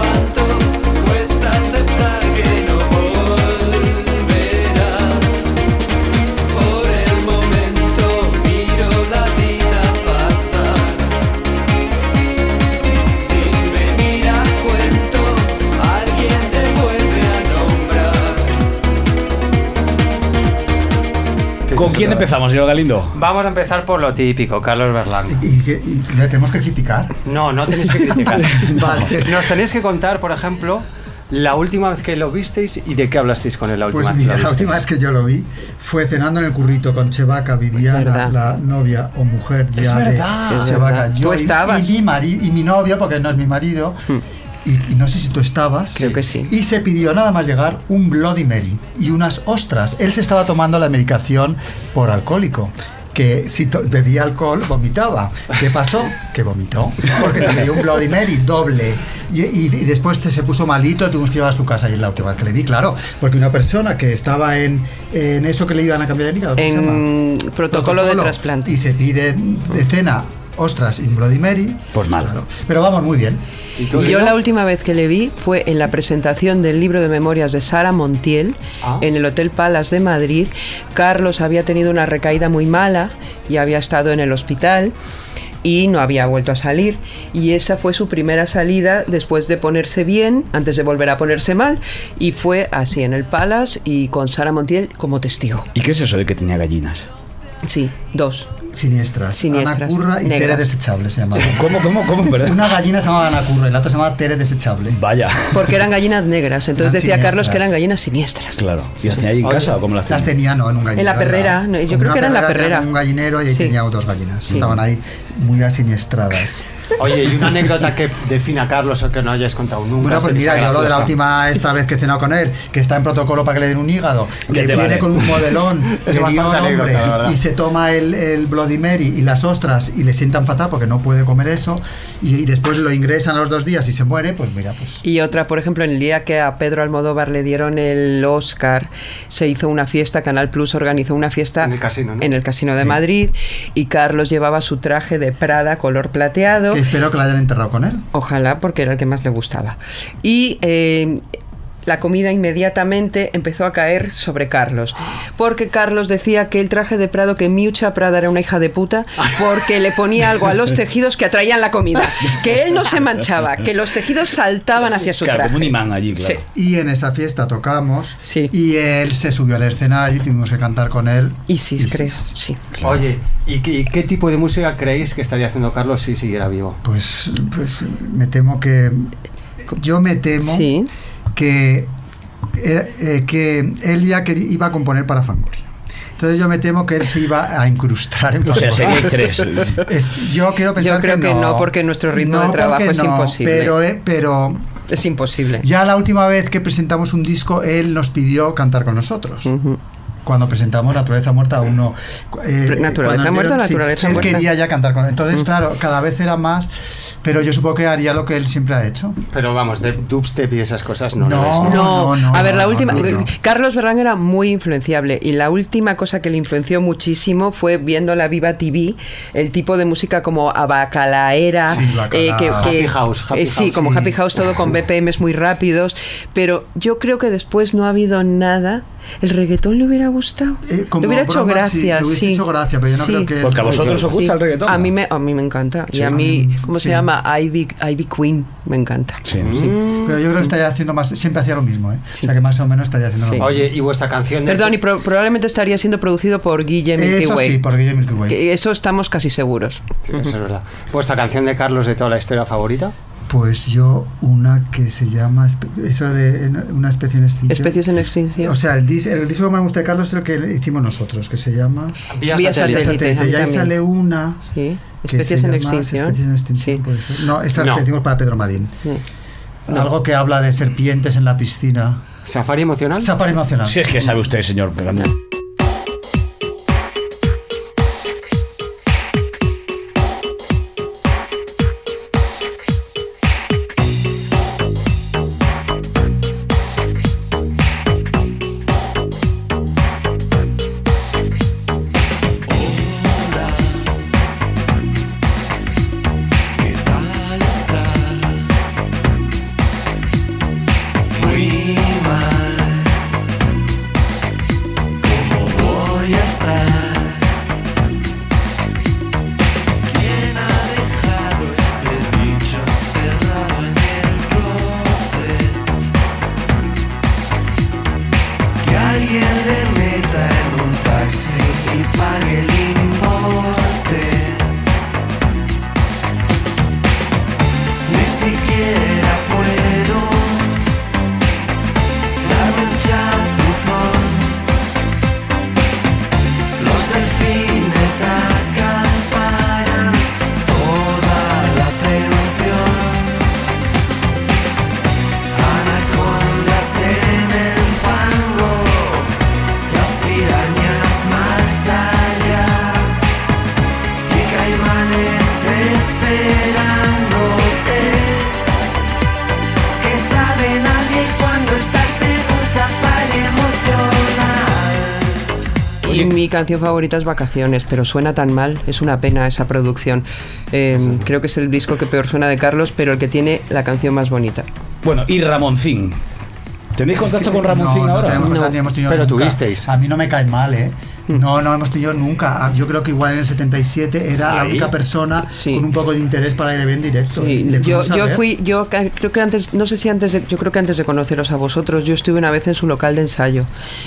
¿Con quién empezamos, señor Galindo? Vamos a empezar por lo típico, Carlos Berlanga. Y, que- y le tenemos que criticar. No, no tenéis que criticar. Vale. Nos tenéis que contar, por ejemplo, la última vez que lo visteis y de qué hablasteis con él la última Pues vez que lo mira, la visteis. última vez que yo lo vi fue cenando en el currito con Chevaca, vivía la, verdad. la novia o mujer ya de- verdad. de, Es Chevaca. verdad. Yo Tú y- estabas. Y, mi mari- y mi novio, porque no es mi marido, y, y no sé si tú estabas. Creo que sí. Y se pidió nada más llegar un Bloody Mary y unas ostras. Él se estaba tomando la medicación por alcohólico. Que si to- bebía alcohol, vomitaba. ¿Qué pasó? Que vomitó. Porque se le dio un Bloody Mary doble. Y, y- y después te- se puso malito, tuvimos que llevar a su casa. Y es la última vez que le vi, claro. Porque una persona que estaba en, en eso que le iban a cambiar el hígado. ¿cómo se llama? En protocolo de trasplante. Y se pide de cena ostras y un Bloody Mary. Pues mal. Pero vamos, muy bien. ¿Y tú, Yo Lino? la última vez que le vi fue en la presentación del libro de memorias de Sara Montiel Ah. en el Hotel Palace de Madrid. Carlos había tenido una recaída muy mala y había estado en el hospital y no había vuelto a salir. Y esa fue su primera salida después de ponerse bien, antes de volver a ponerse mal. Y fue así en el Palace y con Sara Montiel como testigo. ¿Y qué es eso de que tenía gallinas? Sí, dos. Siniestras. Siniestras, Ana Curra y negras. Tere Desechable se llamaba. ¿Cómo, cómo, cómo? Perdón. Una gallina se llamaba Ana Curra y la otra se llamaba Tere Desechable. Vaya. Porque eran gallinas negras. Entonces Eran decía Carlos que siniestras. eran gallinas siniestras. Claro. ¿Y las tenía ahí en Oye, casa o cómo las Las tenía? tenía, no, en un gallinero. la perrera, no, yo creo como una que era en la perrera. tenía Un gallinero y ahí Sí. tenía dos gallinas. Sí. Estaban ahí muy siniestradas. Oye, y una anécdota que defina a Carlos o que no hayáis contado nunca. Bueno, pues se me mira, hizo yo hablo de la graciosa. última esta vez que he cenado con él, que está en protocolo para que le den un hígado, Ya que te viene vale. con un modelón, Es que dio bastante anécdota, nombre, la verdad. y se toma el, el Bloody Mary y las ostras y le sientan fatal porque no puede comer eso, y, y después lo ingresan a los dos días y se muere, pues mira, pues... Y otra, por ejemplo, en el día que a Pedro Almodóvar le dieron el Oscar, se hizo una fiesta, Canal Plus organizó una fiesta En el casino, ¿no? en el casino de Madrid y Carlos llevaba su traje de Prada color plateado. Que espero que la hayan enterrado con él. Ojalá, porque era el que más le gustaba. Y eh, la comida inmediatamente empezó a caer sobre Carlos. Porque Carlos decía que el traje de Prado, que Miucha Prada era una hija de puta, porque le ponía algo a los tejidos que atraían la comida. Que él no se manchaba, que los tejidos saltaban hacia su Claro, traje. como un imán allí, claro. Sí. Y en esa fiesta tocamos, Sí. y él se subió al escenario y tuvimos que cantar con él. Isis, Isis. creo. Sí. Oye, ¿y qué, y qué tipo de música creéis que estaría haciendo Carlos si siguiera vivo? Pues, pues me temo que. Yo me temo Sí. que, eh, eh, que él ya quería- iba a componer para Fangoria. Entonces yo me temo que él se iba a incrustar en O sea, sería Fangoria. tres. Es- Yo quiero pensar creo que, que no. no, porque nuestro ritmo de porque trabajo es imposible. Pero, eh, pero Es imposible. ya la última vez que presentamos un disco, él nos pidió cantar con nosotros Ujú. cuando presentamos Naturaleza Muerta uno. eh, Naturaleza cuando nos Muerta, dieron- Naturaleza él Muerta. Mm. quería ya cantar con Entonces, claro, cada vez era más, pero yo supongo que haría lo que él siempre ha hecho. Pero vamos, de dubstep y esas cosas no. No. lo es, No, no, no, a ver, no, la no, última. no, no. Carlos Berlán era muy influenciable y la última cosa que le influenció muchísimo fue viendo la Viva TV, el tipo de música como abacalaera, Sí, bacalao. Happy house, happy eh, sí, house, como sí. happy house, todo con BPMs muy rápidos. Pero yo creo que después no ha habido nada. ¿El reggaetón le hubiera gustado? Eh, como le hubiera hecho broma, sí, gracia, le sí. hubiese hecho gracia, pero yo no Sí. creo que. Porque a vosotros os Sí. gusta el reggaetón. A ¿no? mí me, a mí me encanta. y Sí, a a mí, mí- ¿cómo sí. se llama? Ivy, Ivy Queen, me encanta. Sí. Mm. Pero yo creo que estaría haciendo más. Siempre hacía lo mismo, ¿eh? Sí. O sea, que más o menos estaría haciendo Sí. lo no. mismo. Oye, ¿y vuestra canción de... Perdón, y pro- probablemente estaría siendo producido por Guille Milky Eso Way. sí, por Guillermo Milky Way. Que eso estamos casi seguros. Sí, eso es verdad. ¿Vuestra canción de Carlos de toda la historia favorita? Pues yo, una que se llama. espe- Eso de en- una especie en extinción. Especies en extinción. O sea, el, dis- el disco que más me gusta de Carlos es el que hicimos nosotros, que se llama. Vía, Vía satélite. satélite. a mí Y ahí también. sale una. sí. que Especies se en llama extinción. Especies en extinción, pues, Sí. puede ser. No, esta No. la hicimos para Pedro Marín. Sí. Algo que habla de serpientes en la piscina. ¿Safari emocional? Safari emocional. Si es que sabe usted, señor Gandhi. ¿Qué tal estás? Muy mal. ¿Cómo voy a estar? ¿Quién ha dejado este bicho cerrado en el closet? Que alguien le meta en un taxi y pague el importe. Ni siquiera puedo darme un chapuzón. Los delfines acaparan toda la atención. Anacondas en el fango. Las pirañas más allá y caimanes esperándote que sabe nadie cuando estás en un safari emocional. Y pues. mi canción favorita es Vacaciones, pero suena tan mal, es una pena esa producción. Eh, creo que es el disco que peor suena de Carlos, pero el que tiene la canción más bonita. Bueno, y Ramoncín. ¿Tenéis contacto con Ramoncín no, no ahora? tenemos No. contacto, ni hemos tenido Pero nunca. tuvisteis. A mí no me cae mal, ¿eh? Mm. No, no hemos tenido nunca. Ah, Yo creo que igual en el 77 era la Ahí. única persona Sí. con un poco de interés para ir a ver en directo. Sí, Le yo, fuimos a yo ver. fui, yo ca- creo que antes, no sé si antes, de- yo creo que antes de conoceros a vosotros, yo estuve una vez en su local de ensayo